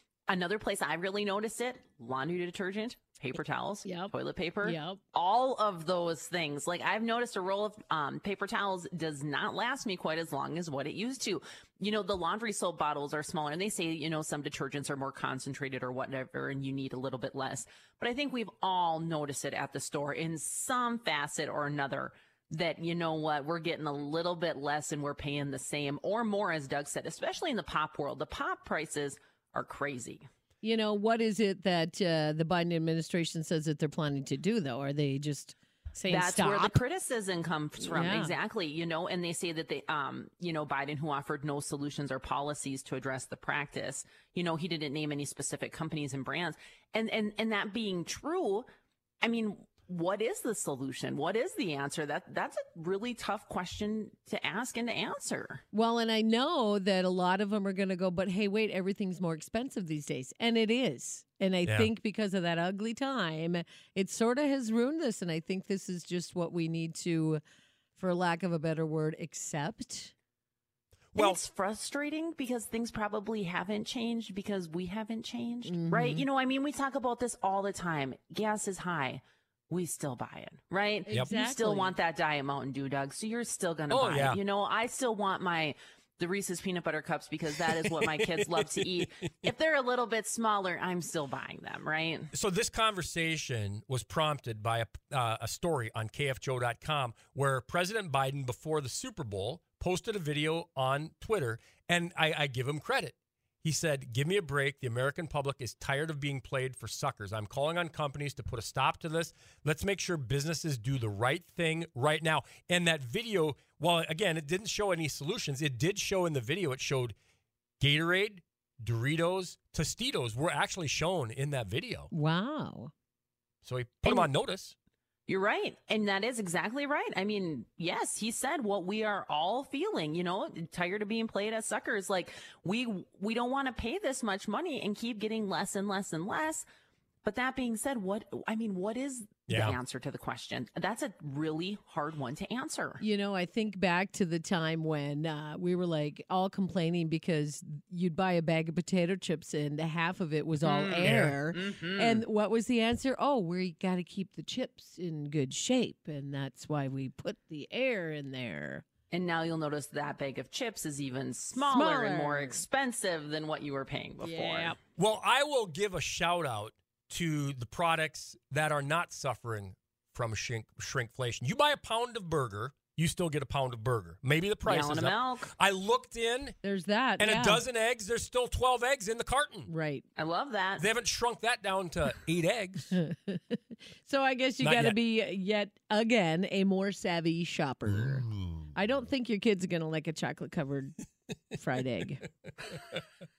Another place I really noticed it: laundry detergent, paper towels, Yep. toilet paper. Yep. All of those things. Like I've noticed a roll of um, paper towels does not last me quite as long as what it used to. You know, the laundry soap bottles are smaller and they say, you know, some detergents are more concentrated or whatever and you need a little bit less. But I think we've all noticed it at the store in some facet or another that you know what we're getting a little bit less and we're paying the same or more as doug said especially in the pop world the pop prices are crazy You know, what is it that uh, the Biden administration says that they're planning to do, though? Are they just saying That's stop. where the criticism comes from. Yeah. Exactly. You know, and they say that they, um, you know, Biden, who offered no solutions or policies to address the practice, you know, he didn't name any specific companies and brands. And, and, and that being true, I mean, what is the solution? What is the answer? That, that's a really tough question to ask and to answer. Well, and I know that a lot of them are going to go, but hey, wait, everything's more expensive these days. And it is. And I Yeah. think because of that ugly time, it sort of has ruined this. And I think this is just what we need to, for lack of a better word, accept. And Well, it's frustrating because things probably haven't changed because we haven't changed, Mm-hmm. right? You know, I mean, we talk about this all the time. Gas is high. We still buy it, right? Yep. You still Exactly. want that Diet Mountain Dew, Doug. So you're still going to Oh, buy yeah. it. You know, I still want my. The Reese's peanut butter cups because that is what my kids love to eat. If they're a little bit smaller, I'm still buying them, right? so this conversation was prompted by a, uh, a story on kfjoe.com where President Biden, before the Super Bowl, posted a video on Twitter, and I, I give him credit. He said, Give me a break. The American public is tired of being played for suckers. I'm calling on companies to put a stop to this. Let's make sure businesses do the right thing right now. And that video, while again, it didn't show any solutions, it did show in the video, it showed Gatorade, Doritos, Tostitos were actually shown in that video. Wow. So he put him And- on notice. You're right. And that is exactly right. I mean, yes, he said what we are all feeling, you know, tired of being played as suckers. Like we, we don't want to pay this much money and keep getting less and less and less. But that being said, what, I mean, what is Yeah. the answer to the question? That's a really hard one to answer. You know, I think back to the time when uh, we were like all complaining because you'd buy a bag of potato chips and half of it was all Mm. air. Mm. Mhm. Mm-hmm. And what was the answer? Oh, we got to keep the chips in good shape, and that's why we put the air in there. and now you'll notice that bag of chips is even smaller, and more Smaller. expensive than what you were paying before. Yep. Well, I will give a shout out to the products that are not suffering from shrink- shrinkflation. You buy a pound of burger, you still get a pound of burger. Maybe the price Gallon is of up. milk. I looked in, There's that. and yeah. a dozen eggs. There's still twelve eggs in the carton. Right. I love that. They haven't shrunk that down to eight eggs. So I guess you Not got to yet. be yet again a more savvy Mm. shopper. I don't think your kids are going to like a chocolate covered fried egg.